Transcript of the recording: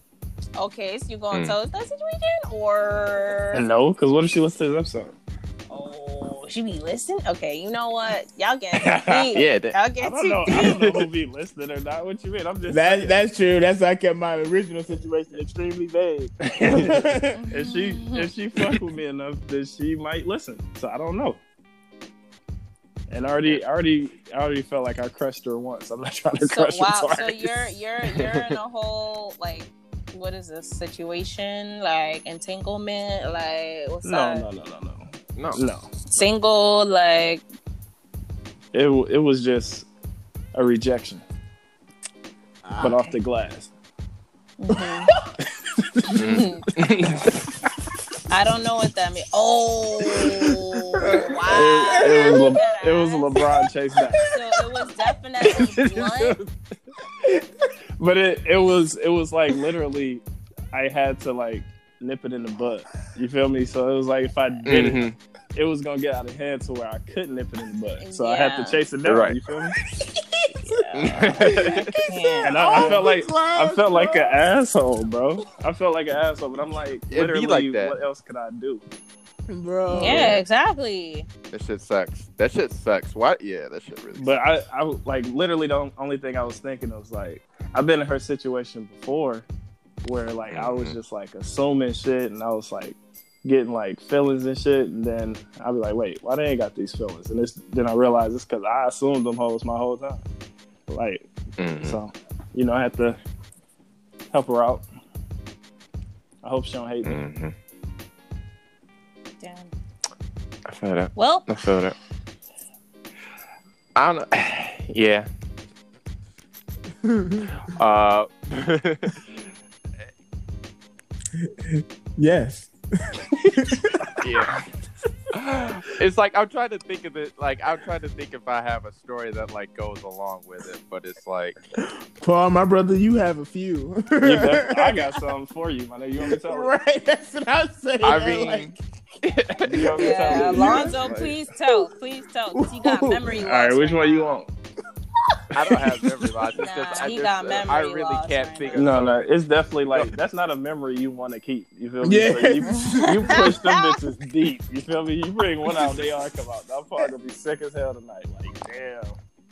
Okay, so you gonna Mm. tell us that situation, or And no, because what if she listens to this episode? oh, she be listening? Okay, you know what? Y'all get deep. yeah, that, Y'all I get don't too know. deep. I don't know who be listening or not. What you mean? I'm just That saying. that's true. That's how I kept my original situation extremely vague. if she Mm-hmm. if she fuck with me enough, then she might listen. So I don't know. And I already, I already, I already felt like I crushed her once. I'm not trying to so crush wow, her twice. so you're you're you're in a whole like what is this situation like entanglement like what's no, that no, no, no, no. no, no. single like It w- it was just a rejection, but off the glass. mhm. Mm. I don't know what that means. Oh wow, It, it was Look Le- at it was us. LeBron chase back. so it was definitely blunt. but it it was it was like literally, I had to like nip it in the bud. You feel me? So it was like if I did it, Mhm. it was gonna get out of hand to where I couldn't nip it in the bud. So I had Yeah. to chase it down. Right. You feel me? Yeah. And I, I felt like Glass, I felt like an Oh, bro. asshole, bro. I felt like an asshole, but I'm like, be literally, like that. what else could I do? bro. Yeah, exactly. that shit sucks. That shit sucks. What? Yeah, that shit really. But I, I like literally the only thing I was thinking was like, I've been in her situation before, where like I was Mhm. just like assuming shit, and I was like getting like feelings and shit, and then I'd be like, wait, why they ain't got these feelings? And it's, then I realized it's because I assumed them hoes my whole time. Like Mhm. So, you know, I had to help her out. I hope she don't hate me. Mhm. Damn. I feel that. Well, I feel that. I don't know. Yeah. Uh, yes. yeah. it's like I'm trying to think of it. Like I'm trying to think if I have a story that like goes along with it, but it's like Paul, my brother, you have a few. You def- I got something for you, my nigga. You want me to tell her? right, that's what I'm saying. I mean, like, You want me to tell yeah, her? Alonzo, Like, please tell, please tell, 'cause he got memory All loss. right, which right one now. you want? I don't have memory loss. It's Nah, just, I, he just, got uh, memory I really loss can't right think of No, no, it's definitely like that's not a memory you want to keep. You feel me? So Yeah. you, you push them bitches deep. You feel me? You bring one out, they all come out. I'm probably gonna be sick as hell tonight. Like, damn,